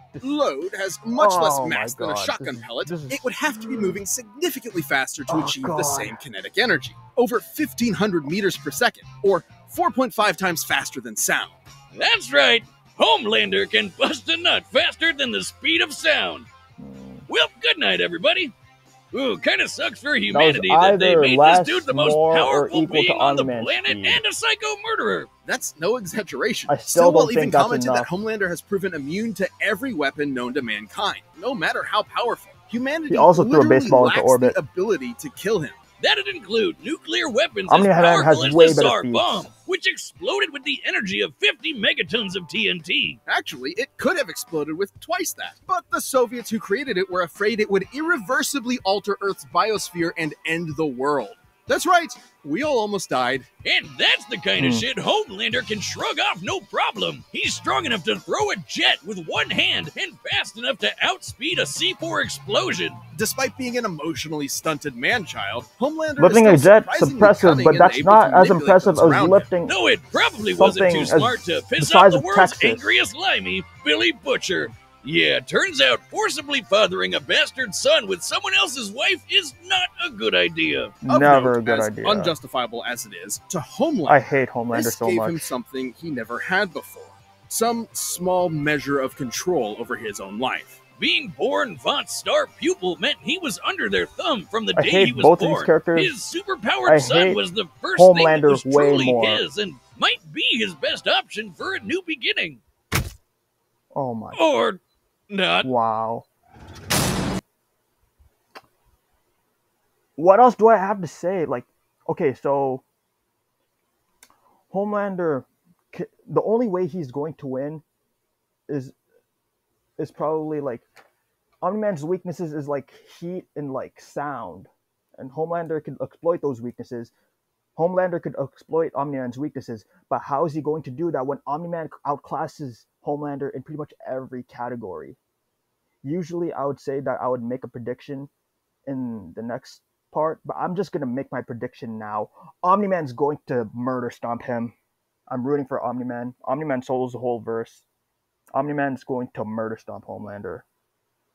Human's load has much Oh, less mass than a shotgun is- pellet, is- it would have to be moving significantly faster to Oh, achieve God. the same kinetic energy. Over 1500 meters per second, or 4.5 times faster than sound. That's right. Homelander can bust a nut faster than the speed of sound. Hmm. Well, good night, everybody. Ooh, kind of sucks for humanity that, either they made this dude the most powerful being on the planet speed. and a psycho murderer. That's no exaggeration. I still Stillwell even think commented enough. that Homelander has proven immune to every weapon known to mankind, no matter how powerful. Humanity He also threw a literally baseball into lacks orbit. the ability to kill him. That'd include nuclear weapons Omni-Man as has powerful as way the better Tsar bomb, which exploded with the energy of 50 megatons of TNT. Actually, it could have exploded with twice that. But the Soviets who created it were afraid it would irreversibly alter Earth's biosphere and end the world. That's right, we all almost died. And that's the kind of Hmm. shit Homelander can shrug off no problem. He's strong enough to throw a jet with one hand and fast enough to outspeed a C4 explosion. Despite being an emotionally stunted man-child, Homelander Lifting a is still jet surprisingly impressive, but that's not as impressive as around him. lifting. No, it probably wasn't Something too as smart to the piss size off the of world's Texas. angriest limey, Billy Butcher. Yeah, turns out forcibly fathering a bastard son with someone else's wife is not a good idea. Of Never note, a good as idea. unjustifiable as it is, to Homelander, I hate Homelander this so gave much. him something he never had before. Some small measure of control over his own life. Being born Vought's star pupil meant he was under their thumb from the I day he was both of born. these characters. His superpowered I son was the first thing that was truly more. his and might be his best option for a new beginning. Oh my. Or not. Wow. What else do I have to say? Like, okay, so Homelander, the only way he's going to win is is probably like Omni-Man's weaknesses is like heat and like sound, and Homelander could exploit those weaknesses. Homelander could exploit Omni-Man's weaknesses, but how is he going to do that when Omni-Man outclasses Homelander in pretty much every category? Usually, I would say that I would make a prediction in the next part, but I'm just gonna make my prediction now. Omni-Man's going to murder stomp him. I'm rooting for Omni-Man. Omni-Man solos the whole verse. Omni-Man's going to murder stomp Homelander.